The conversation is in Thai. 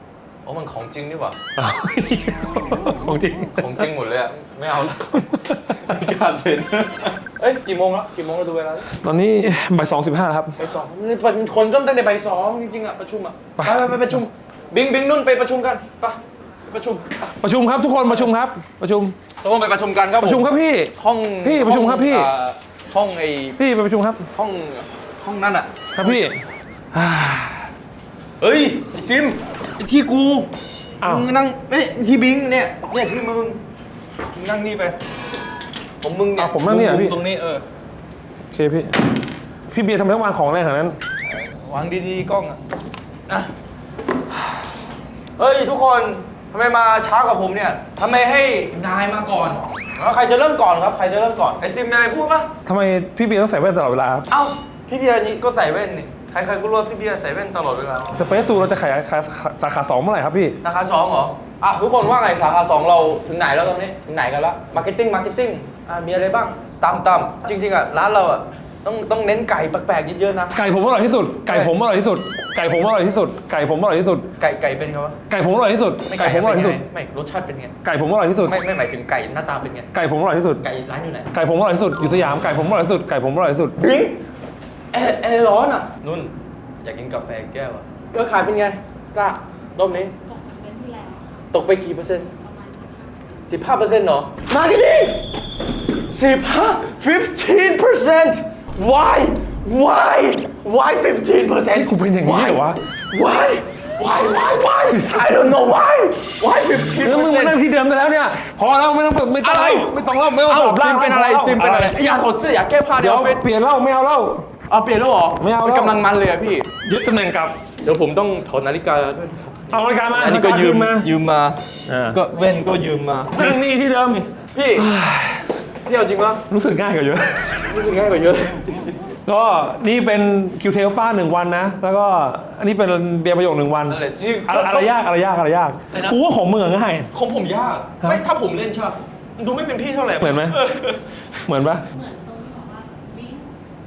โอ้มันของจริงนี่หว่าของจริงของจริงหมดเลยอะไม่เอาแล้วไม่กล้าเซ็นเอ้ยกี่โมงแล้วกี่โมงแล้วดูเวลาแล้วตอนนี้บ่ายสองสิบห้าครับไปสองนี่เป็นคนก็ตั้งแต่บ่ายสองจริงๆอะประชุมอะไปไปไปประชุม บิงบิงนุ่นไปประชุมกันไปไปประชุมไปประชุมครับทุกคนประชุมครับ ประชุมต้องไปประชุมกันครับประชุมครับพี่ห้องพี่ประชุมครับพี่ห้องอ่าห้องไอ้พี่ไปประชุมครับห้องห้องนั่นอะครับพี่อ่าเฮ้ยไอ้ซิมไอ้ ที่กูอ้าว มึงนั่งเอ้ยที่บิงเนี่ยเนี่ยที่มึงมึงนั่งนี่ไปผมมึงเนี่ยอะผมนั่งนี่เหรอพี่ ตรงนี้เออโอเคพี่ พี่เบียร์ทำไมต้องวางของแรงขนาดนั้น วางดีๆกล้องอะอะเฮ้ยทุกคนทำไมมาช้ากว่าผมเนี่ยทำไมให้นายมาก่อนแล้วใครจะเริ่มก่อนครับใครจะเริ่มก่อนไอซิมมีอะไรพูดปะทำไมพี่เบียร์ต้องใส่แว่นตลอดเวลาครับ เอ้าพี่เบียร์นี่ก็ใส่แว่นนี่ ใครๆก็รู้ว่าพี่เบียร์ใส่แว่นตลอดเวลา สเปซซูเราจะขยายสาขาสองเมื่อไหร่ครับพี่ สาขาสองเหรอ อะ ทุกคนว่าไงสาขาสองเราถึงไหนแล้วตอนนี้ ถึงไหนกันแล้วมาร์เก็ตติ้งมาร์เก็ตติ้งอะมีอะไรบ้างตามตามจริง ๆ อะ ร้านเราอะ ต้องต้องเน้นไก่แปลกๆเยอะๆนะ ไก่ผมอร่อยที่สุด ไก่ผมอร่อยที่สุด ไก่ผมอร่อยที่สุด ไก่ผมอร่อยที่สุด ไก่ไก่เป็นไงวะไก่ผมอร่อยที่สุด ไม่ไก่ผมอร่อยที่สุดเป็นไงไม่รสชาติเป็นไง ไก่ผมอร่อยที่สุด ไม่ไม่หมายถึงไก่หน้าตาเป็นไง ไก่ผมอร่อยที่สุด ไก่ร้านอยู่ไหน ไก่ผมอร่อยที่สุด อยู่สยาม ไก่ผมอร่อยที่สุด ไก่ผมอร่อยที่สุด บิง แอร์แอร์ร้อนอะนุ่น อยากกินกาแฟแก้วอะยอดขายเป็นไงกล้ารอบนี้ ตกจากเดือนที่แล้วตกไปกี่เปอร์เซ็นต์ประมาณสิบห้าเปอร์เซ็นต์เหรอ มาที่นี่สิบห้า fifteen percent why why why fifteen percent กูเป็นอย่างนี้เหรอวะ why why why why I don't know why why fifteen แล้วมึงมา percent นั่งที่เดิมได้แล้วเนี่ย พอแล้วไม่ต้องไม่ต้องอะไรไม่ต้องเล่าไม่ต้องเอ้าสลับซิร่างมเป็นอะไรพแล้วซิมเป็นอะไร อย่าถอดเสื้ออย่าแก้ผ้าในเดี๋อยวอฟฟิศ เปลี่ยนเล่าไม่เอาเล่า เอาเปลี่ยนแล้วเหรอไม่เอาแล้วนกำลังมันเลยอะพี่ ยึดตำแหน่งกลับ เดี๋ยวผมต้องถอดนาฬิกาด้วยนะครับเอานาฬิกามาอันนี้ก็ยืมนาฬิกาคืนมา ยืมมา อ่า ก็เว้นก็ยืมมา นั่งนี่ที่เดิม พี่ พี่เอาจริงปะรู้สึกง่ายกว่าเยอะ รู้สึกง่ายกว่าเยอะจริงก็นี่เป็นคิวเทลป้าหนึ่งวันนะ แล้วก็อันนี้เป็นเบียร์ประโยคหนึ่งวัน ๆนั่นแหละจริง อะไรอะไรยากอะไรยากอะไรยากอะไรนะ กูว่าของมึงอะง่าย ของผมยาก ฮะ ไม่ถ้าผมเล่นชอบมันดูไม่เป็นพี่เท่าไหร่เหมือนไหม เหมือนปะ เหมือนตรงที่บอกว่าบิง